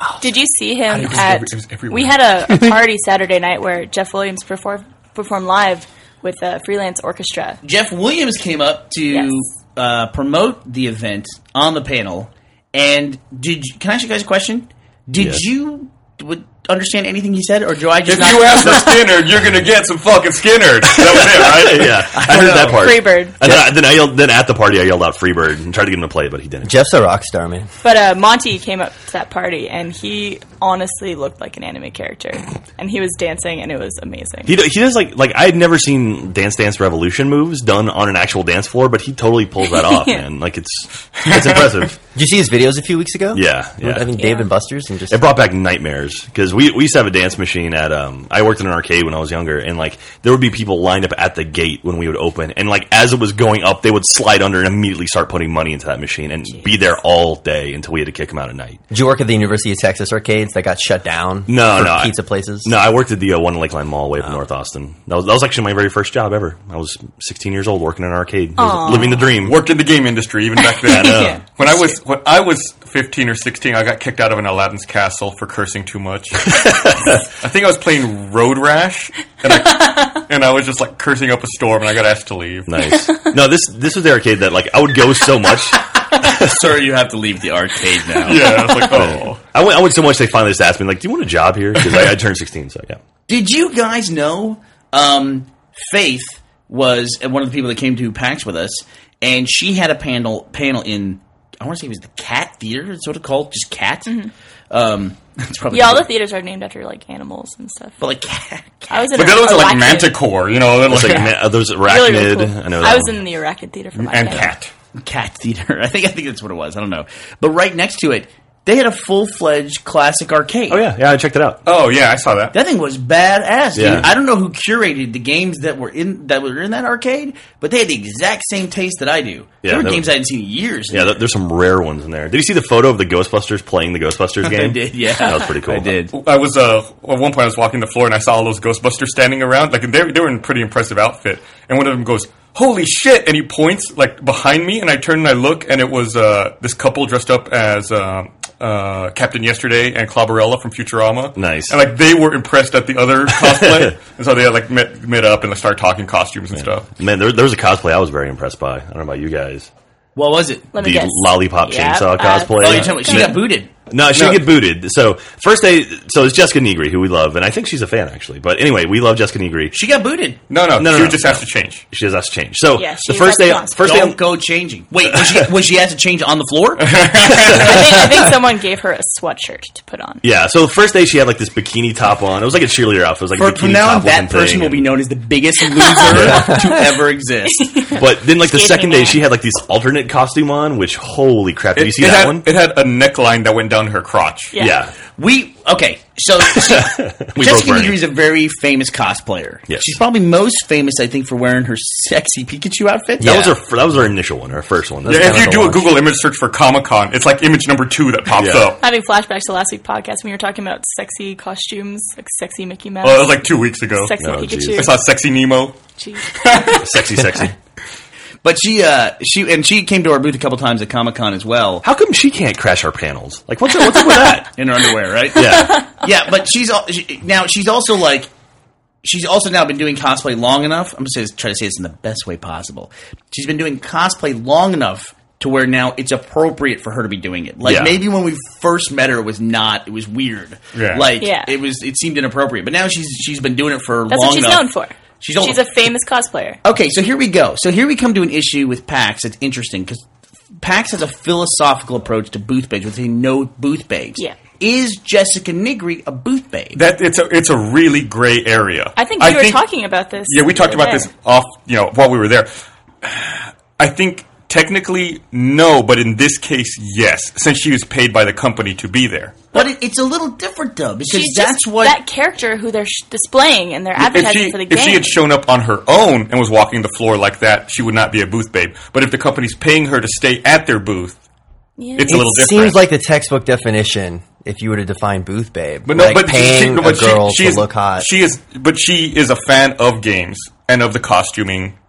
Did you see him It was at? every- it was everywhere. we had a, a party Saturday night where Jeff Williams performed performed live with a freelance orchestra. Jeff Williams came up to Yes. uh, promote the event on the panel. And did you, can I ask you guys a question? Did Yes. you would understand anything he said, or do I just If not? you ask for Skinner, you're gonna get some fucking Skinner. That was it, right? Yeah. I heard that part. Freebird. And then, I, then I yelled. Then at the party, I yelled out Freebird and tried to get him to play it, but he didn't. Jeff's a rock star, man. But uh, Monty came up to that party and he honestly looked like an anime character, and he was dancing and it was amazing. He, do- he does like like I had never seen Dance Dance Revolution moves done on an actual dance floor, but he totally pulls that off, Yeah. man. Like it's it's impressive. Did you see his videos a few weeks ago? Yeah, With, yeah. I think Dave and Buster's and just It brought back nightmares because we, we used to have a dance machine at um I worked in an arcade when I was younger and like there would be people lined up at the gate when we would open and like as it was going up they would slide under and immediately start putting money into that machine and be there all day until we had to kick them out at night. Did you work at the University of Texas arcades that got shut down? No, for no, I- pizza places. No, I worked at the uh, One Lakeland Mall way up in North Austin. That was that was actually my very first job ever. I was 16 years old working in an arcade, It was living the dream. Worked in the game industry even back then. Yeah. When I was when I was 15 or 16, I got kicked out of an Aladdin's castle for cursing too much. I think I was playing Road Rash, and I, and I was just like cursing up a storm, and I got asked to leave. Nice. no, this this was the arcade that like I would go so much. Sir, you have to leave the arcade now. Yeah, I was like, oh. I went I went so much they finally just asked me like, "Do you want a job here?" Because I, I turned 16, so yeah. Did you guys know um, Faith was uh, one of the people that came to PAX with us, and she had a panel panel in I want to say it was the Cat Theater. It's what it's called, just Cat. Um, that's probably Yeah, all Mm-hmm. the theaters are named after like animals and stuff. but like Cat. I was in But the other ones are like arachnid. Manticore, you know, they're It's like, like man, uh, there's Really, arachnid. really cool. I know. I That was one. in the Arachnid Theater for my uh, and family. cat. Cat Theater. I think I think that's what it was. I don't know. But right next to it, they had a full fledged classic arcade. Oh yeah, yeah. I checked it out. Oh yeah, I saw that. That thing was badass, dude. Yeah. I don't know who curated the games that were in that were in that arcade, but they had the exact same taste that I do. Yeah, there were that games was- I hadn't seen in years. Yeah, th- there's some rare ones in there. Did you see the photo of the Ghostbusters playing the Ghostbusters game? did, yeah. that was pretty cool. I did. I was uh, at one point I was walking the floor and I saw all those Ghostbusters standing around. Like they they were in pretty impressive outfit, and one of them goes, "Holy shit!" and he points like behind me, and I turn and I look, and it was uh, this couple dressed up as. Uh, uh, Captain Yesterday and Clobberella from Futurama. Nice. And like they were impressed at the other cosplay, and so they like met, met up and like, started talking costumes and stuff. Man, there, there was a cosplay I was very impressed by. I don't know about you guys. What was it? Let me the guess. lollipop Yep, uh, chainsaw cosplay. Oh, you're talking about she got booted. No, she No. would get booted. So first they so it's Jessica Negri who we love, and I think she's a fan actually. But anyway, we love Jessica Negri. She, She got booted. No, no, No, no, she no, just no. has to change. she has us change. So Yeah, the she's first day, us. first day, Don't go changing. Wait, was she, was she asked to change on the floor? I think, I think someone gave her a sweatshirt to put on. yeah. So the first day she had like this bikini top on. It was like a cheerleader outfit. It was like a For, bikini from now top on, that looking thing. person will be And- known as the biggest loser to ever exist. But then like the Excuse second me, day, ma'am. she had like this alternate costume on, which holy crap! Did you see it that had, one? It had a neckline that went down her crotch. Yeah. yeah. We okay. So We broke Jessica Bernie. Negri is a very famous cosplayer. Yes. She's probably most famous, I think, for wearing her sexy Pikachu outfit. That Yeah. was her. That was her initial one, her first one. That's Yeah, the if one you I do a watched. Google image search for Comic Con, it's like image number two that pops Yeah. up. Having flashbacks to last week's podcast when you were talking about sexy costumes, like sexy Mickey Mouse, Well, that Oh, was like two weeks ago. sexy Oh, Pikachu. I saw Sexy Nemo. Jeez. sexy, sexy. But she, uh, she, and she came to our booth a couple times at Comic Con as well How come she can't crash our panels? Like, what's up, what's up with that? in her underwear, right? Yeah, yeah. But she's al- she, now she's also like she's also now been doing cosplay long enough. I'm gonna say, try to say this in the best way possible. She's been doing cosplay long enough to where now it's appropriate for her to be doing it. Like Yeah. maybe when we first met her, it was not. It was weird. Yeah. Like Yeah. it was. It seemed inappropriate. But now she's she's been doing it for That's long what she's enough. known for. She's old. she's a famous cosplayer. Okay, so here we go. So here we come to an issue with PAX that's interesting because PAX has a philosophical approach to booth babes, with a no booth babes. Yeah. Is Jessica Nigri a booth babe? That it's a it's a really gray area. I think we were talking about this. Yeah, we talked the other about day. this off. You know, while we were there, I think technically no, but in this case, yes, since she was paid by the company to be there. but it, it's a little different though because She's that's just what that character who they're sh- displaying and they're If advertising she, for the if game. she had shown up on her own and was walking the floor like that, she would not be a booth babe. But if the company's paying her to stay at their booth, Yeah. it's a little different. Seems like the textbook definition if you were to define booth babe. But no, like but paying she, no, but a girl she, she to is, look hot. She is, but she is a fan of games and of the costuming,